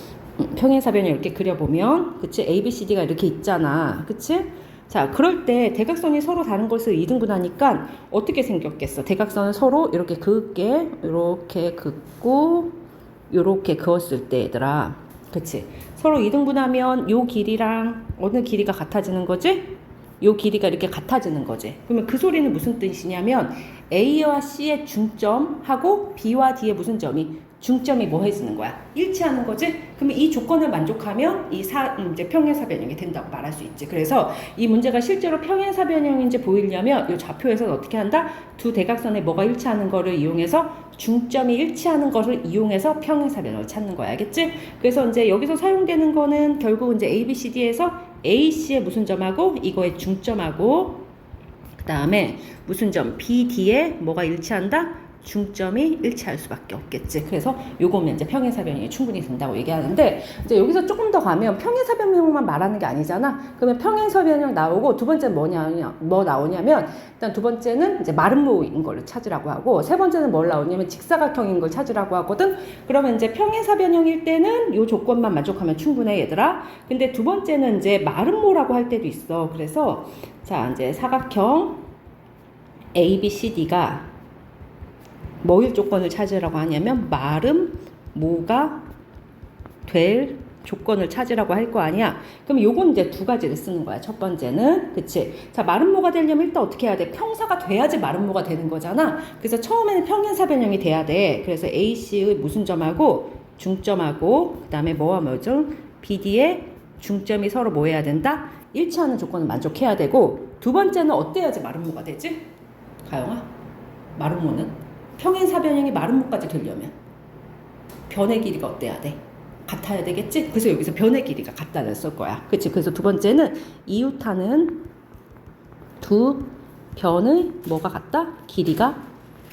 음, 평행사변형 이렇게 그려보면, 그치? A, B, C, D가 이렇게 있잖아. 그치? 자, 그럴 때 대각선이 서로 다른 것을 2등분하니까 어떻게 생겼겠어? 대각선을 서로 이렇게 긋게, 이렇게 긋고, 이렇게 그었을 때, 얘들아. 그치? 서로 2등분하면 요 길이랑 어느 길이가 같아지는 거지? 요 길이가 이렇게 같아지는 거지. 그러면 그 소리는 무슨 뜻이냐면 A와 C의 중점하고 B와 D의 무슨 점이 중점이 뭐 해지는 거야? 일치하는 거지? 그러면 이 조건을 만족하면 이 사, 음, 이제 평행사 변형이 된다고 말할 수 있지. 그래서 이 문제가 실제로 평행사 변형인지 보이려면 이 좌표에서는 어떻게 한다? 두 대각선에 뭐가 일치하는 거를 이용해서 중점이 일치하는 것을 이용해서 평행사 변형을 찾는 거야. 알겠지? 그래서 이제 여기서 사용되는 거는 결국 이제 A, B, C, D에서 AC의 무슨 점하고 이거의 중점하고 그 다음에 무슨 점 B, D에 뭐가 일치한다? 중점이 일치할 수밖에 없겠지. 그래서 요거면 이제 평행사변형이 충분히 된다고 얘기하는데 이제 여기서 조금 더 가면 평행사변형만 말하는 게 아니잖아. 그러면 평행사변형 나오고 두 번째 뭐냐 뭐 나오냐면 일단 두 번째는 이제 마름모인 걸 찾으라고 하고 세 번째는 뭘 나오냐면 직사각형인 걸 찾으라고 하거든. 그러면 이제 평행사변형일 때는 요 조건만 만족하면 충분해 얘들아. 근데 두 번째는 이제 마름모라고 할 때도 있어. 그래서 자 이제 사각형 A, B, C, D가 뭐일 조건을 찾으라고 하냐면 마름 모가 될 조건을 찾으라고 할 거 아니야. 그럼 요건 이제 두 가지를 쓰는 거야. 첫 번째는 그치. 자 마름모가 되려면 일단 어떻게 해야 돼? 평사가 돼야지 마름모가 되는 거잖아. 그래서 처음에는 평행사 변형이 돼야 돼. 그래서 AC의 무슨 점하고 중점하고 그 다음에 뭐와 뭐죠? BD의 중점이 서로 뭐 해야 된다? 일치하는 조건을 만족해야 되고 두 번째는 어때야지 마름모가 되지? 가영아? 마름모는? 평행사변형이 마름모까지 되려면 변의 길이가 어때야 돼? 같아야 되겠지? 그래서 여기서 변의 길이가 같다를 쓸 거야. 그치? 그래서 두 번째는 이웃하는 두 변의 뭐가 같다? 길이가